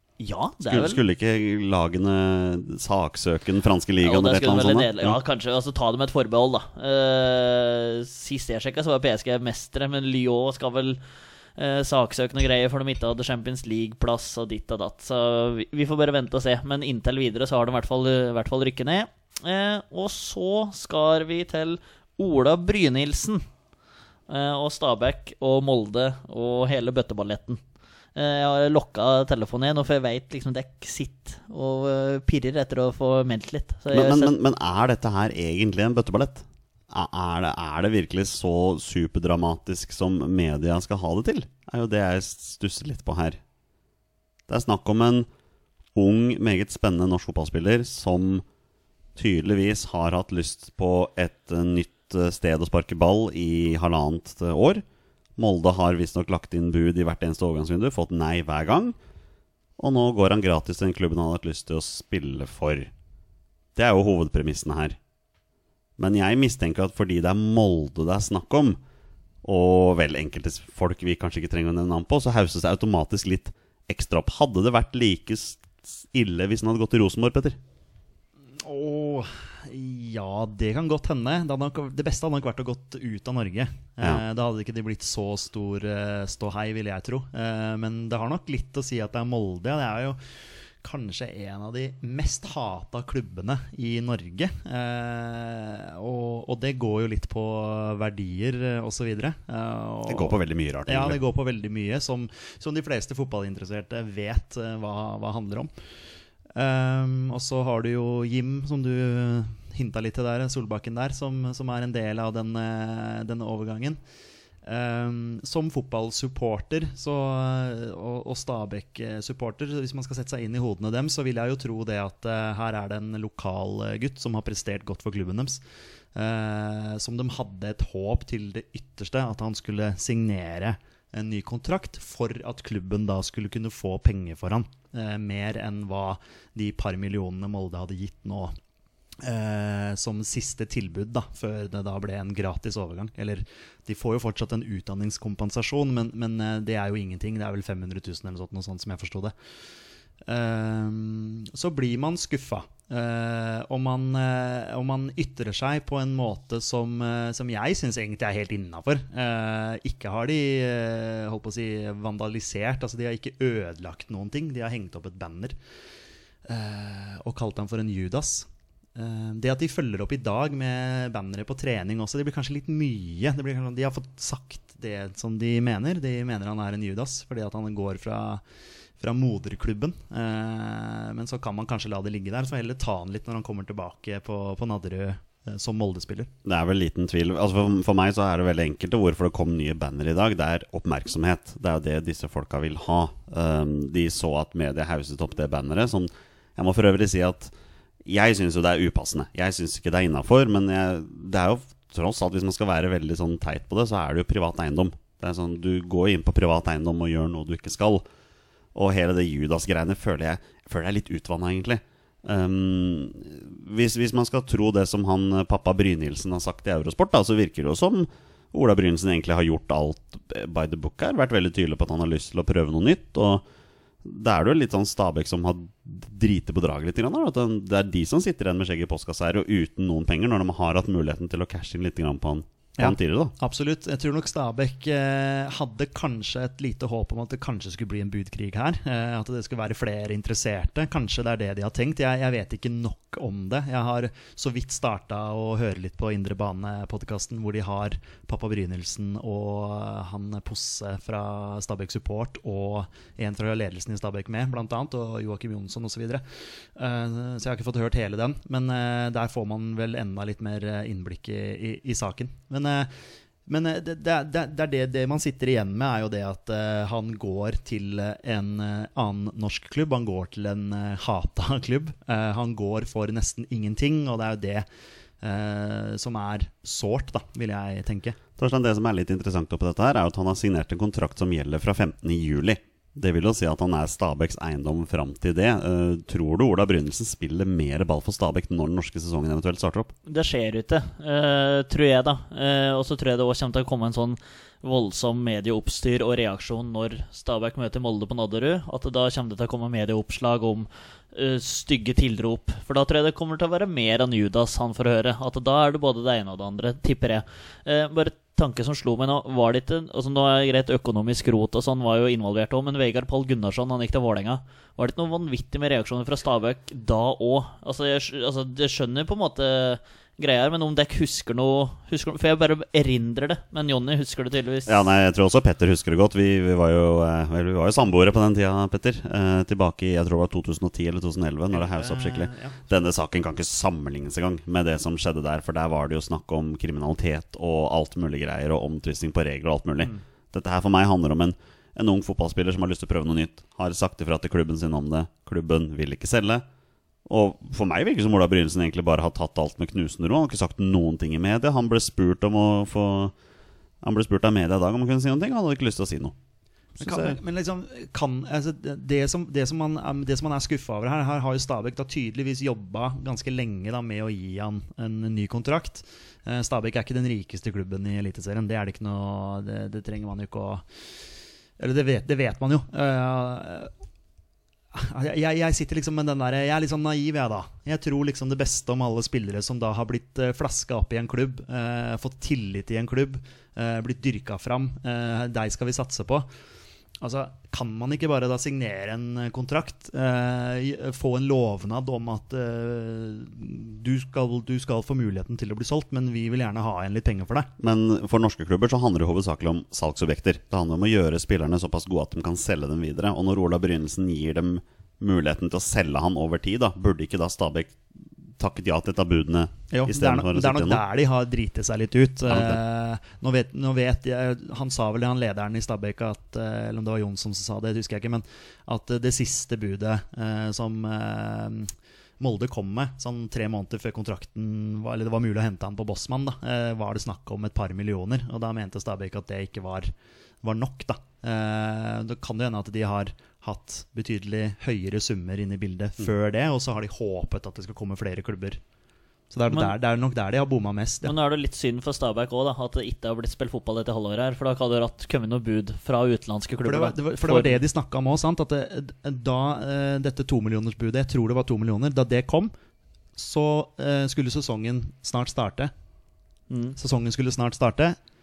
Ja, det Skulle, er vel skulle ikke lagene saksøke den franske Ja, og ligaen det eller et skulle eller annet vel sånt? nedle- da? ja, kanskje. Altså, ta det med et forbehold, da. Eh, sist jeg sjekka, så var PSG mestere, men Lyon skal vel uh, saksøke noe greier for de ikke hadde Champions League-plass og ditt og datt. Så vi, vi får bare vente og se. Men inntil videre så har de i hvert fall, i hvert fall rykket ned. Eh, og så skal vi til Ola Brynildsen. Eh, og Stabæk og Molde og hele bøtteballetten. Eh, jeg har lokka telefonen igjen, og for jeg veit liksom det er sitt og eh, pirrer etter å få meldt litt. Så jeg Men, men, sender- men, men er dette her egentlig en bøtteballett? Er er det, er det virkelig så superdramatisk som media skal ha det til? Det er jo det jeg stusser litt på her. Det er snakk om en ung, meget spennende norsk fotballspiller som tydeligvis har hatt lyst på et eh, nytt eh, sted å sparke ball i halvannet eh, år. Molde har visstnok lagt inn bud i hvert eneste overgangsvindu, fått nei hver gang. Og nå går han gratis til den klubben han har hatt lyst til å spille for. Det er jo hovedpremissen her. Men jeg mistenker at fordi det er Molde det er snakk om, og vel enkelte folk vi kanskje ikke trenger å nevne navn på, så hauses det automatisk litt ekstra opp. Hadde det vært like s- ille hvis den hadde gått til Rosenborg, Petter? Åh, ja, det kan godt hende. Det, hadde nok, det beste hadde nok vært å gått ut av Norge. Eh, Ja. da hadde ikke det blitt så stor eh, ståhei, vil jeg tro. Eh, men det har nok litt å si at det er Molde. ja. Det er jo kanskje en av de mest hata klubbene i Norge. Eh, og, og det går jo litt på verdier eh, og så videre. Eh, og, Det går på veldig mye rart. ja, det egentlig. går på veldig mye, som, som de fleste fotballinteresserte vet eh, hva, hva handler om. Ehm, og så har du jo Jim, som du hinta litt til der, Solbakken der, som, som er en del av den, eh, denne overgangen. Ehm, som fotballsupporter så, eh, og, og Stabæk-supporter, så hvis man skal sette seg inn i hodene dem, så vil jeg jo tro det at eh, her er det en lokal eh, gutt som har prestert godt for klubben deres. Eh, som de hadde et håp til det ytterste, at han skulle signere en ny kontrakt for at klubben da skulle kunne få penger for han. Eh, mer enn hva de par millionene Molde hadde gitt nå. Eh, som siste tilbud, da, før det da ble en gratis overgang. Eller de får jo fortsatt en utdanningskompensasjon, men, men eh, det er jo ingenting. Det er vel 500 000 eller noe sånt, noe sånt som jeg forsto det. Ehm, så blir man skuffa. Eh, og, man, eh, og man ytrer seg på en måte som, eh, som jeg syns egentlig er helt innafor. ikke har de eh, holdt på å si, vandalisert, altså de har ikke ødelagt noen ting. De har hengt opp et banner eh, og kalt ham for en Judas. Eh, Det at de følger opp i dag med bannere på trening også, det blir kanskje litt mye. Det blir, kanskje- sånn, de har fått sagt det som de mener. De mener han er en Judas fordi at han går fra, fra moderklubben. Eh, Men så kan man kanskje la det ligge der. Så heller ta han litt når han kommer tilbake på, på Nadderud eh, som Molde-spiller. Det er vel liten tvil. Altså for, for meg så er det veldig enkelt og hvorfor det kom nye banner i dag. Det er oppmerksomhet. Det er jo det disse folka vil ha. Um, de så at media hauset opp det banneret, som jeg må for øvrig si at jeg syns jo det er upassende. Jeg syns ikke det er innafor, men jeg, det er jo tross alt, hvis man skal være veldig sånn teit på det, så er det jo privat eiendom. Det er sånn, Du går inn på privat eiendom og gjør noe du ikke skal. Og hele det Judas-greiene føler jeg, føler jeg er litt utvanna, egentlig. Eh, Ehm, hvis, hvis man skal tro det som han eh, pappa Brynildsen har sagt i Eurosport, da, så virker det jo som Ola Brynildsen egentlig har gjort alt eh, by the book her. Vært veldig tydelig på at han har lyst til å prøve noe nytt. Og da er det jo litt sånn Stabæk som har driti på draget litt. Grann, da, at den- det er de som sitter igjen med skjegget i postkassa her og uten noen penger, når de har hatt muligheten til å cashe inn litt grann på han, på Ja. han tidligere. da Absolutt. Jeg tror nok Stabæk eh, hadde kanskje et lite håp om at det kanskje skulle bli en budkrig her. Eh, at det skulle være flere interesserte. Kanskje det er det de har tenkt. Jeg, jeg vet ikke nok om det. Jeg har så vidt starta å høre litt på Indre Bane-podkasten, hvor de har pappa Brynildsen og eh, han Posse fra Stabæk Support og en fra ledelsen i Stabæk med, blant annet, og Joakim Jonsson osv. Så, videre. eh, så jeg har ikke fått hørt hele den, men eh, der får man vel enda litt mer eh, innblikk i, i, i saken. Men eh, men eh, det, det, det, det, er det, det man sitter igjen med, er jo det at eh, han går til eh, en eh, annen norsk klubb. Han går til en eh, hata klubb. Eh, han går for nesten ingenting, og det er jo det eh, som er sårt, da, vil jeg tenke. Torstein, Det som er litt interessant oppi dette, her er jo at han har signert en kontrakt som gjelder fra 15.07. Det vil jo si at han er Stabæks eiendom fram til det. Eh, tror du Ola Brynildsen spiller mer ball for Stabæk når den norske sesongen eventuelt starter opp? Det skjer ute, eh, tror jeg, da. Eh, og så tror jeg det også kommer til å komme en sånn voldsom medieoppstyr og reaksjon når Stabæk møter Molde på Nadderud. At da kommer det til å komme medieoppslag om eh, stygge tilrop. For da tror jeg det kommer til å være mer enn Judas han får høre. At da er det både det ene og det andre, tipper jeg. Eh, bare tanke som slo meg nå, var det ikke altså Nå er det greit økonomisk rot og sånn var jo involvert òg, men Vegard Pall Gunnarsson, han gikk til Vålerenga. Var det ikke noe vanvittig med reaksjoner fra Stabæk da òg? Altså, jeg skj- altså, jeg skjønner på en måte greia her, men om dere husker noe husker, For jeg bare erindrer det, men Jonny husker det tydeligvis. Ja, nei, Jeg tror også Petter husker det godt. Vi, vi var jo eh, vel, vi var jo samboere på den tida, Petter. Eh, tilbake i jeg tror det var 2010 eller 2011, når det haussa opp skikkelig. Eh, ja. Denne saken kan ikke sammenlignes engang med det som skjedde der, for der var det jo snakk om kriminalitet og alt mulig greier, og omtvisting på regler og alt mulig. Dette her for meg handler om en, en ung fotballspiller som har lyst til å prøve noe nytt, har sagt ifra til klubben sin om det, klubben vil ikke selge. Og for meg virker det som Ola Brynesen egentlig bare har tatt alt med knusende ro. Han har ikke sagt noen ting i media. Han ble spurt om å få Han ble spurt av media i dag om han kunne si noen ting. Han hadde ikke lyst til å si noe. Men, Synes kan, jeg- men liksom, kan, altså, det- det, som, det, som man, er- det som man er skuffa over her, her har jo Stabæk da tydeligvis jobba ganske lenge da, med å gi han en ny kontrakt. Eh, Stabæk er ikke den rikeste klubben i Eliteserien. Det er det ikke noe Det, det trenger man jo ikke å Eller det vet, det vet man jo. Eh, jeg, jeg- jeg sitter liksom med den der, jeg er litt sånn naiv, jeg da. Jeg tror liksom det beste om alle spillere som da har blitt eh, flaska opp i en klubb, eh, fått tillit i en klubb, eh, blitt dyrka fram. Eh, deg skal vi satse på. Altså, Kan man ikke bare da signere en eh, kontrakt? Eh, gi- få en lovnad om at eh, du, skal, du skal få muligheten til å bli solgt, men vi vil gjerne ha igjen litt penger for deg. Men for norske klubber så handler det hovedsakelig om salgsobjekter. Det handler om å gjøre spillerne såpass gode at de kan selge dem videre. Og når Ola Brynesen gir dem muligheten til å selge han over tid, da, burde ikke da Stabæk takket ja til et av budene Jo, det er, nok, istedenfor å det er sitte nok igjen? da? der de har driti seg litt ut. nok det. Eh, nå, vet, nå vet jeg Han sa vel det, han lederen i Stabæk, at, eh, eller om det var Jonsson som sa det, det husker jeg ikke, men at eh, det siste budet eh, som eh, Molde kom med, sånn tre måneder før kontrakten var, Eller det var mulig å hente han på Bossmann, da, eh, var det snakk om et par millioner. Og da mente Stabæk at det ikke var, var nok, da. Eh, da kan det hende at de har hatt betydelig høyere summer inne i bildet Mm. før det, og så har de håpet at det skal komme flere klubber så det er, Men- der, det er nok der de har bomma mest. Ja. Men nå er det litt synd for Stabæk òg, at det ikke har blitt spilt fotball dette halvåret her. For da hadde det hatt kommet noe bud fra utenlandske For det, klubber. var, da. det var, for det var det de snakka om òg. At det, da eh, dette tomillionersbudet, jeg tror det var to millioner, da det kom, så eh, skulle sesongen snart starte. Mm. Sesongen skulle snart starte.